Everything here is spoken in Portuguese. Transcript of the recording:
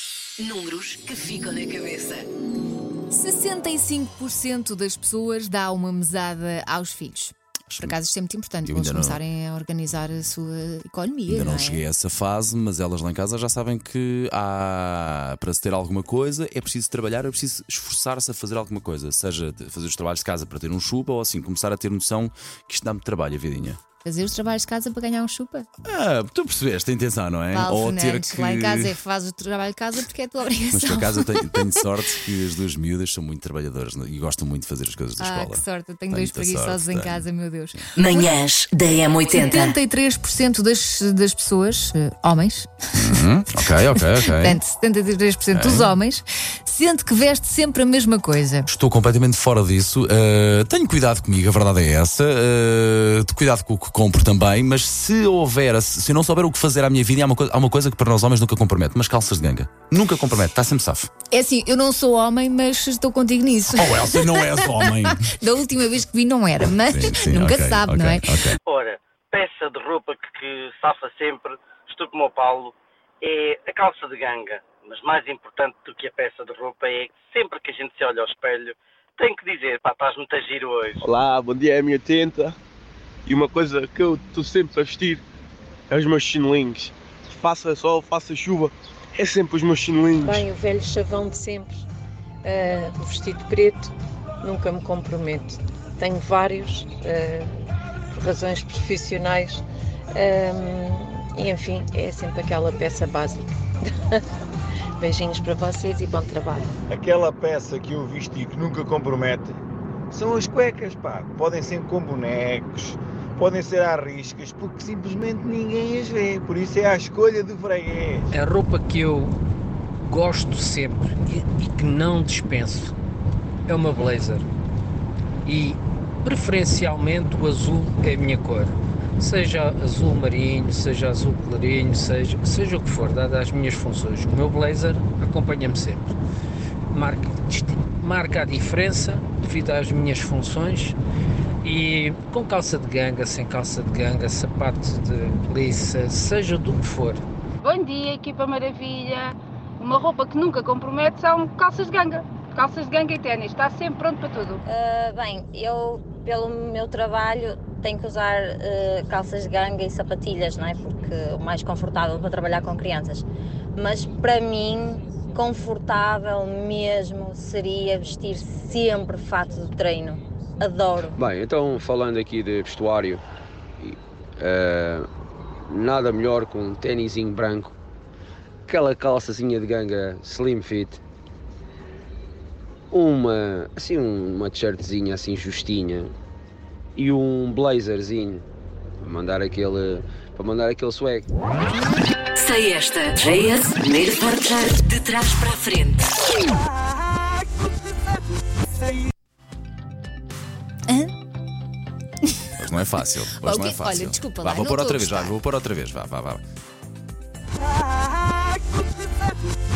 Números que ficam na cabeça. 65% das pessoas dá uma mesada aos filhos. Por acaso isto é muito importante Eu para eles ainda não- começarem a organizar a sua economia. Ainda não, é? cheguei a essa fase, mas elas lá em casa já sabem que há, para se ter alguma coisa é preciso trabalhar, é preciso esforçar-se a fazer alguma coisa, seja de fazer os trabalhos de casa para ter um chupa ou assim, começar a ter noção que isto dá-me trabalho, a vidinha. Fazer os trabalhos de casa para ganhar um chupa. Ah, tu percebeste a intenção, não é? Paulo ou ter Fernandes, que. lá em casa é que faz o trabalho de casa porque é a tua obrigação. Mas por acaso eu tenho, tenho sorte que as duas miúdas são muito trabalhadoras né, e gostam muito de fazer as coisas da Ah, escola. que sorte, eu tenho dois Tanta sorte, preguiçosos em tenho. casa, meu Deus. Manhãs da M80. 73% das, das pessoas, eh, homens, Hum, ok, ok, ok. portanto, 73% dos homens, sente que veste sempre a mesma coisa. Estou completamente fora disso. Uh, tenho cuidado comigo, a verdade é essa. Uh, de cuidado com o que compro também. Mas se houver, se eu não souber o que fazer à minha vida, há uma, coisa, há uma coisa que para nós homens nunca compromete: mas calças de ganga. Nunca compromete, está sempre safo. É assim, eu não sou homem, mas estou contigo nisso. Oh, Elsa, não és homem. Da última vez que vi não era, mas Sim, sim, nunca ok, se sabe, ok, não é? ok. Ora, peça de roupa que, que safa sempre, estou como o Paulo, é a calça de ganga. Mas mais importante do que a peça de roupa é que sempre que a gente se olha ao espelho, tem que dizer, pá, estás muito a giro hoje. Olá, bom dia, M80. E uma coisa que eu estou sempre a vestir é os meus chinelinhos. Faça sol, faça chuva, é sempre os meus chinelinhos. Bem, o velho chavão de sempre, ah, o vestido preto, nunca me comprometo. Tenho vários, ah, por razões profissionais, ahm, e enfim, é sempre aquela peça básica. Beijinhos para vocês e bom trabalho. aquela peça que eu vesti que nunca compromete são as cuecas, pá. Podem ser com bonecos, podem ser à riscas, porque simplesmente ninguém as vê. Por isso é a escolha do freguês. É. a roupa que eu gosto sempre e, e que não dispenso é uma blazer. E preferencialmente o azul é a minha cor. Seja azul marinho, seja azul clarinho, seja, seja o que for, dada as minhas funções. O meu blazer acompanha-me sempre. Marca, disti- marca a diferença devido às minhas funções e com calça de ganga, sem calça de ganga, sapato de liça, seja do que for. Bom dia, equipa maravilha. Uma roupa que nunca compromete são calças de ganga. Calças de ganga e ténis, está sempre pronto para tudo. Ah, bem, eu, pelo meu trabalho, tenho que usar eh, calças de ganga e sapatilhas, não é? Porque é o mais confortável para trabalhar com crianças. Mas para mim, confortável mesmo seria vestir sempre fato de treino. Adoro. Bem, então falando aqui de vestuário, e, eh, nada melhor que um tênisinho branco, aquela calçazinha de ganga slim fit, uma assim uma t-shirtzinha assim justinha e um blazerzinho para mandar aquele para mandar aquele swag. Sei esta. JS, primeiro forjar de trás para a frente. Mas não é fácil. Hoje Olha, não é olha, fácil. desculpa vá, lá, vou não pôr estou a outra vez, vá, gostar. vou pôr outra vez, vá, vá, vá.